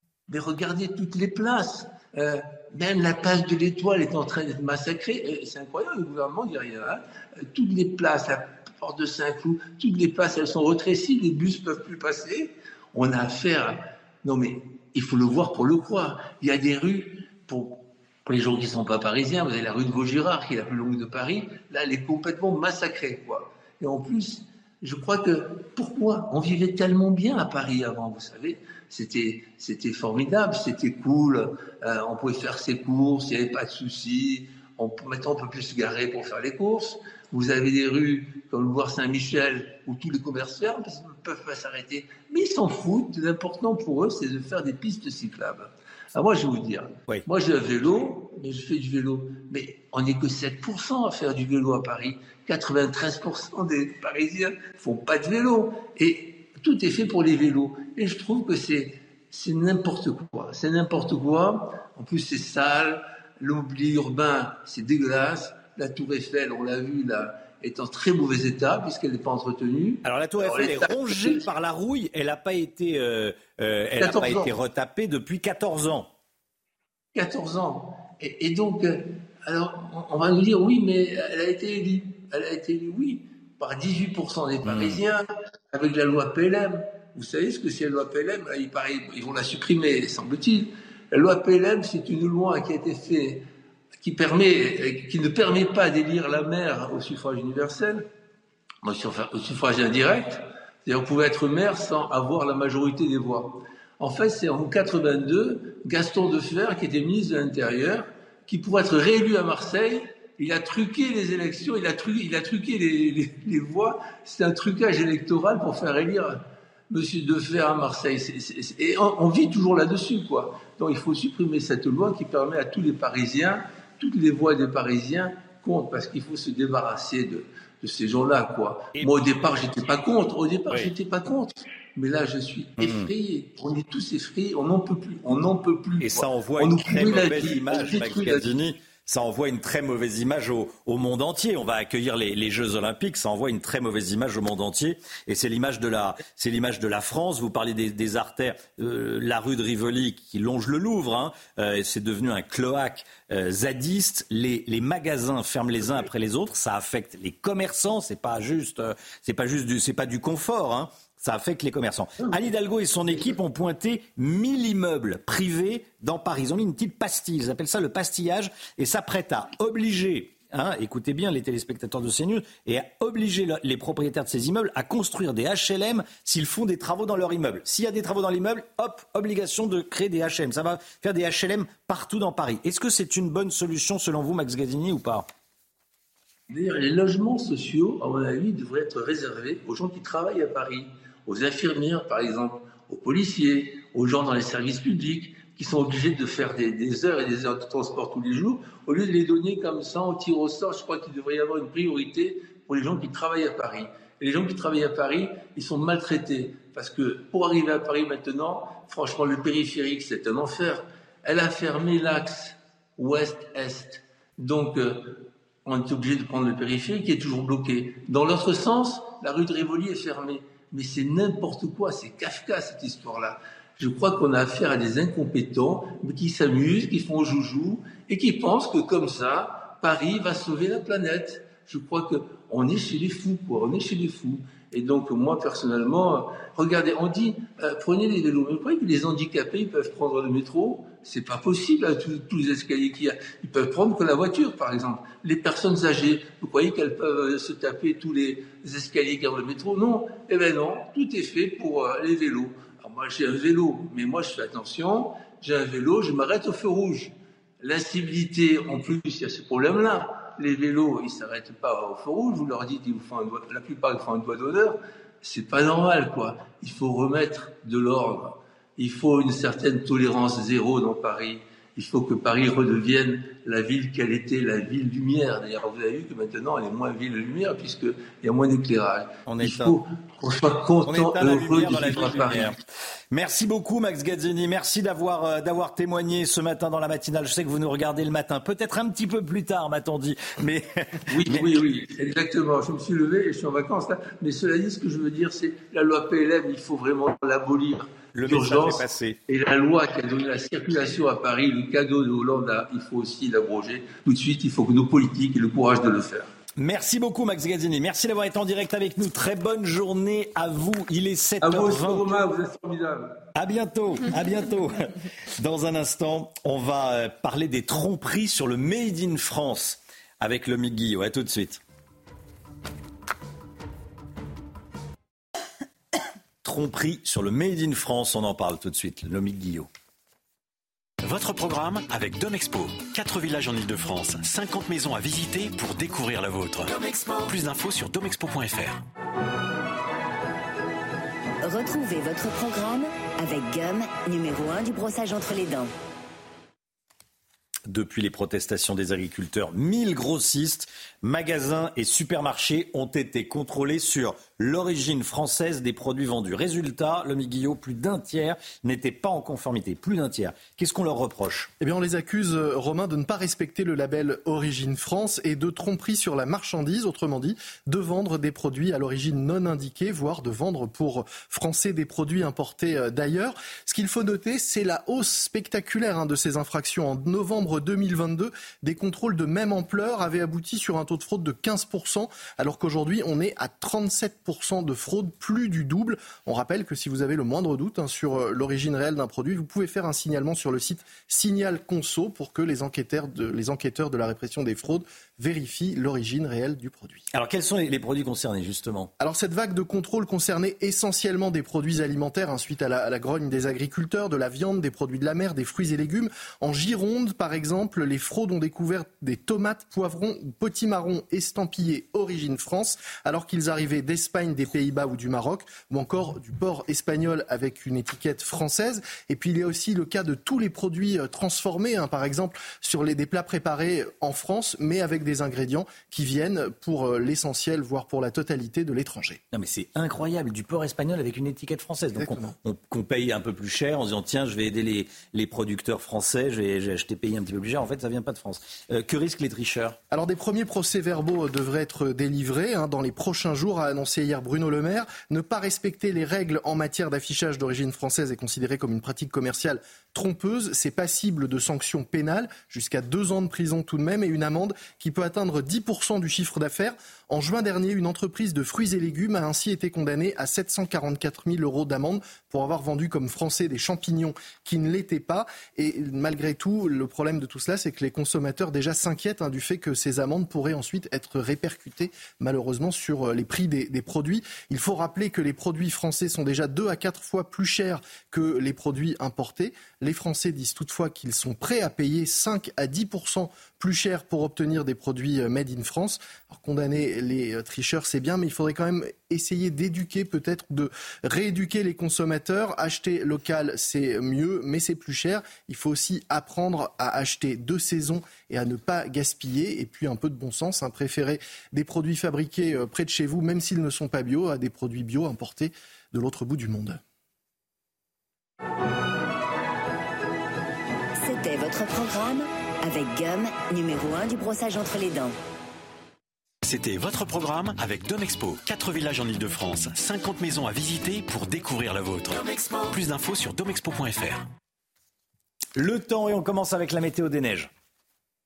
Mais regardez toutes les places. Euh, même la place de l'Étoile est en train d'être massacrée. C'est incroyable, le gouvernement ne dit rien. Hein. Toutes les places, la porte de Saint-Cloud, toutes les places, elles sont rétrécies, les bus ne peuvent plus passer. On a affaire. Non, mais il faut le voir pour le croire. Il y a des rues, pour, les gens qui ne sont pas parisiens, vous avez la rue de Vaugirard, qui est la plus longue de Paris. Là, elle est complètement massacrée. Quoi. Et en plus, je crois que pourquoi? On vivait tellement bien à Paris avant, vous savez. C'était, c'était formidable, c'était cool. Euh, on pouvait faire ses courses, il n'y avait pas de soucis. On, maintenant, on peut plus se garer pour faire les courses. Vous avez des rues comme le bois Saint-Michel où tous les commerces ne peuvent pas s'arrêter. Mais ils s'en foutent. L'important pour eux, c'est de faire des pistes cyclables. Alors moi, je vais vous dire, moi j'ai un vélo, mais je fais du vélo. Mais on n'est que 7% à faire du vélo à Paris. 93% des Parisiens font pas de vélo. Et tout est fait pour les vélos. Et je trouve que c'est, c'est n'importe quoi. C'est n'importe quoi. En plus, c'est sale. L'oubli urbain, c'est dégueulasse. La tour Eiffel, on l'a vu là, est en très mauvais état puisqu'elle n'est pas entretenue. Alors la tour Eiffel est rongée par la rouille. Elle n'a pas été, euh, euh, elle pas été retapée depuis 14 ans. 14 ans. Et, donc, euh, alors, on va nous dire oui, mais elle a été élue. Elle a été élue, oui, par 18% des Parisiens avec la loi PLM. Vous savez ce que c'est la loi PLM ils, ils vont la supprimer, semble-t-il. La loi PLM, c'est une loi qui a été faite, qui, permet, qui ne permet pas d'élire la maire au suffrage universel, au suffrage indirect. C'est-à-dire, on pouvait être maire sans avoir la majorité des voix. En fait, c'est en 82, Gaston Defer, qui était ministre de l'Intérieur, qui, pour être réélu à Marseille, il a truqué les élections, il a truqué, les, voix. C'est un trucage électoral pour faire élire Monsieur Defer à Marseille. et on, vit toujours là-dessus, quoi. Donc il faut supprimer cette loi qui permet à tous les Parisiens, toutes les voix des Parisiens comptent, parce qu'il faut se débarrasser de, ces gens-là, quoi. Moi, au départ, j'étais pas contre. Au départ, j'étais pas contre. Mais là, je suis mmh. effrayé. On est tous effrayés. On n'en peut plus. On n'en peut plus. Et ça envoie une très mauvaise image, Max ça envoie une très mauvaise image au, monde entier. On va accueillir les, Jeux Olympiques, ça envoie une très mauvaise image au monde entier. Et c'est l'image de la, France. Vous parlez des, artères, euh, la rue de Rivoli qui longe le Louvre. Hein, euh, c'est devenu un cloaque euh, zadiste. Les, magasins ferment les uns après les autres. Ça affecte les commerçants. C'est pas juste, c'est pas juste du, c'est pas du confort. Hein. Ça affecte les commerçants. Anne Hidalgo et son équipe ont pointé 1000 immeubles privés dans Paris. Ils ont mis une petite pastille, ils appellent ça le pastillage, et s'apprêtent à obliger Hein, écoutez bien les téléspectateurs de CNews, et à obliger les propriétaires de ces immeubles à construire des HLM s'ils font des travaux dans leur immeuble. S'il y a des travaux dans l'immeuble, hop, obligation de créer des HLM. Ça va faire des HLM partout dans Paris. Est-ce que c'est une bonne solution selon vous, Max Gazini, ou pas? Les logements sociaux, à mon avis, devraient être réservés aux gens qui travaillent à Paris aux infirmières, par exemple, aux policiers, aux gens dans les services publics qui sont obligés de faire des, heures et des heures de transport tous les jours, au lieu de les donner comme ça au tir au sort, je crois qu'il devrait y avoir une priorité pour les gens qui travaillent à Paris. Et les gens qui travaillent à Paris, ils sont maltraités. Parce que pour arriver à Paris maintenant, franchement, le périphérique, c'est un enfer. Elle a fermé l'axe ouest-est. Donc, euh, on est obligé de prendre le périphérique qui est toujours bloqué. Dans l'autre sens, la rue de Rivoli est fermée mais c'est n'importe quoi, c'est Kafka cette histoire-là. Je crois qu'on a affaire à des incompétents, mais qui s'amusent, qui font joujou, et qui pensent que comme ça, Paris va sauver la planète. Je crois qu'on est chez les fous, quoi. On est chez les fous. Et donc, moi, personnellement, regardez, on dit, euh, prenez les vélos. Mais vous que les handicapés, ils peuvent prendre le métro C'est pas possible, hein, tous, les escaliers qu'il y a. Ils peuvent prendre que la voiture, par exemple. Les personnes âgées, vous croyez qu'elles peuvent euh, se taper tous les escaliers qui ont le métro? Non. Eh ben non, tout est fait pour euh, les vélos. Alors moi, j'ai un vélo, mais moi, je fais attention. J'ai un vélo, je m'arrête au feu rouge. L'incivilité, en plus, il y a ce problème-là les vélos, ils s'arrêtent pas au feu rouge, vous leur dites, ils vous font la plupart ils font un doigt d'honneur, c'est pas normal, quoi. Il faut remettre de l'ordre. Il faut une certaine tolérance zéro dans Paris. Il faut que Paris redevienne la ville qu'elle était, la ville lumière. D'ailleurs, vous avez vu que maintenant, elle est moins ville lumière puisqu'il y a moins d'éclairage. Il faut qu'on soit content, heureux de vivre à Paris. Merci beaucoup Max Gazzini, merci d'avoir euh, d'avoir témoigné ce matin dans la matinale. Je sais que vous nous regardez le matin, peut-être un petit peu plus tard, m'a-t-on dit. Mais oui, oui, oui, exactement. Je me suis levé et je suis en vacances là. Mais cela dit, ce que je veux dire, c'est la loi PLM, il faut vraiment l'abolir. Le message est passé. Et la loi qui a donné la circulation à Paris, le cadeau de Hollande, il faut aussi l'abroger. Tout de suite, il faut que nos politiques aient le courage de le faire. Merci beaucoup Max Gazzini. Merci d'avoir été en direct avec nous. Très bonne journée à vous. Il est 7h20. À vous Romain, vous êtes formidable. À bientôt, à bientôt. Dans un instant, on va euh, parler des tromperies sur le Made in France avec le Guillot. À tout de suite. Tromperie sur le Made in France, on en parle tout de suite. Le Guillot. Votre programme avec Domexpo. 4 villages en Ile-de-France, 50 maisons à visiter pour découvrir la vôtre. Plus d'infos sur domexpo.fr. Retrouvez votre programme avec Gum, numéro 1 du brossage entre les dents. Depuis les protestations des agriculteurs, 1000 grossistes, magasins et supermarchés ont été contrôlés sur l'origine française des produits vendus. Résultat, le Guillot, plus d'un tiers n'était pas en conformité. Plus d'un tiers. Qu'est-ce qu'on leur reproche? Eh bien, on les accuse, euh, Romain, de ne pas respecter le label Origine France et de tromperie sur la marchandise, autrement dit, de vendre des produits à l'origine non indiquée, voire de vendre pour français des produits importés euh, d'ailleurs. Ce qu'il faut noter, c'est la hausse spectaculaire hein, de ces infractions. En novembre 2022, des contrôles de même ampleur avaient abouti sur un taux de fraude de 15%, alors qu'aujourd'hui, on est à 37% de fraude, plus du double. On rappelle que si vous avez le moindre doute hein, sur euh, l'origine réelle d'un produit, vous pouvez faire un signalement sur le site Signal Conso pour que les enquêteurs de, les enquêteurs de la répression des fraudes vérifient l'origine réelle du produit. Alors quels sont les produits concernés justement? Alors cette vague de contrôle concernait essentiellement des produits alimentaires hein, suite à la, à la, grogne des agriculteurs, de la viande, des produits de la mer, des fruits et légumes. En Gironde par exemple, les fraudes ont découvert des tomates, poivrons ou potimarrons estampillés origine France alors qu'ils arrivaient d'Espagne des Pays-Bas ou du Maroc, ou encore du porc espagnol avec une étiquette française. Et puis il y a aussi le cas de tous les produits euh, transformés, hein, par exemple sur les, des plats préparés en France, mais avec des ingrédients qui viennent pour euh, l'essentiel, voire pour la totalité de l'étranger. Non mais c'est incroyable, du porc espagnol avec une étiquette française. Donc on, paye un peu plus cher en disant tiens je vais aider les, les producteurs français, j'ai acheté payé un petit peu En fait ça vient pas de France. Euh, que risquent les tricheurs? Alors des premiers procès-verbaux devraient être délivrés hein, dans les prochains jours, a annoncé hier Bruno Le Maire. Ne pas respecter les règles en matière d'affichage d'origine française est considéré comme une pratique commerciale trompeuse. C'est passible de sanctions pénales, jusqu'à deux ans de prison tout de même, et une amende qui peut atteindre 10% du chiffre d'affaires. En juin dernier, une entreprise de fruits et légumes a ainsi été condamnée à 744 000 euros d'amende pour avoir vendu comme français des champignons qui ne l'étaient pas. Et malgré tout, le problème de tout cela, c'est que les consommateurs déjà s'inquiètent hein, du fait que ces amendes pourraient ensuite être répercutées malheureusement sur euh, les prix des, des produits. Il faut rappeler que les produits français sont déjà deux à quatre fois plus chers que les produits importés. Les Français disent toutefois qu'ils sont prêts à payer 5 à 10 plus cher pour obtenir des produits euh, made in France. Alors, condamner les euh, tricheurs, c'est bien, mais il faudrait quand même essayer d'éduquer, peut-être de rééduquer les consommateurs. Acheter local, c'est mieux, mais c'est plus cher. Il faut aussi apprendre à acheter de saison et à ne pas gaspiller. Et puis un peu de bon sens, hein, préférer des produits fabriqués euh, près de chez vous, même s'ils ne sont pas bio, à des produits bio importés de l'autre bout du monde. C'était votre programme avec Gum, numéro 1 du brossage entre les dents. C'était votre programme avec Domexpo. 4 villages en Ile-de-France, 50 maisons à visiter pour découvrir la vôtre. Plus d'infos sur domexpo.fr. Le temps et on commence avec la météo des neiges.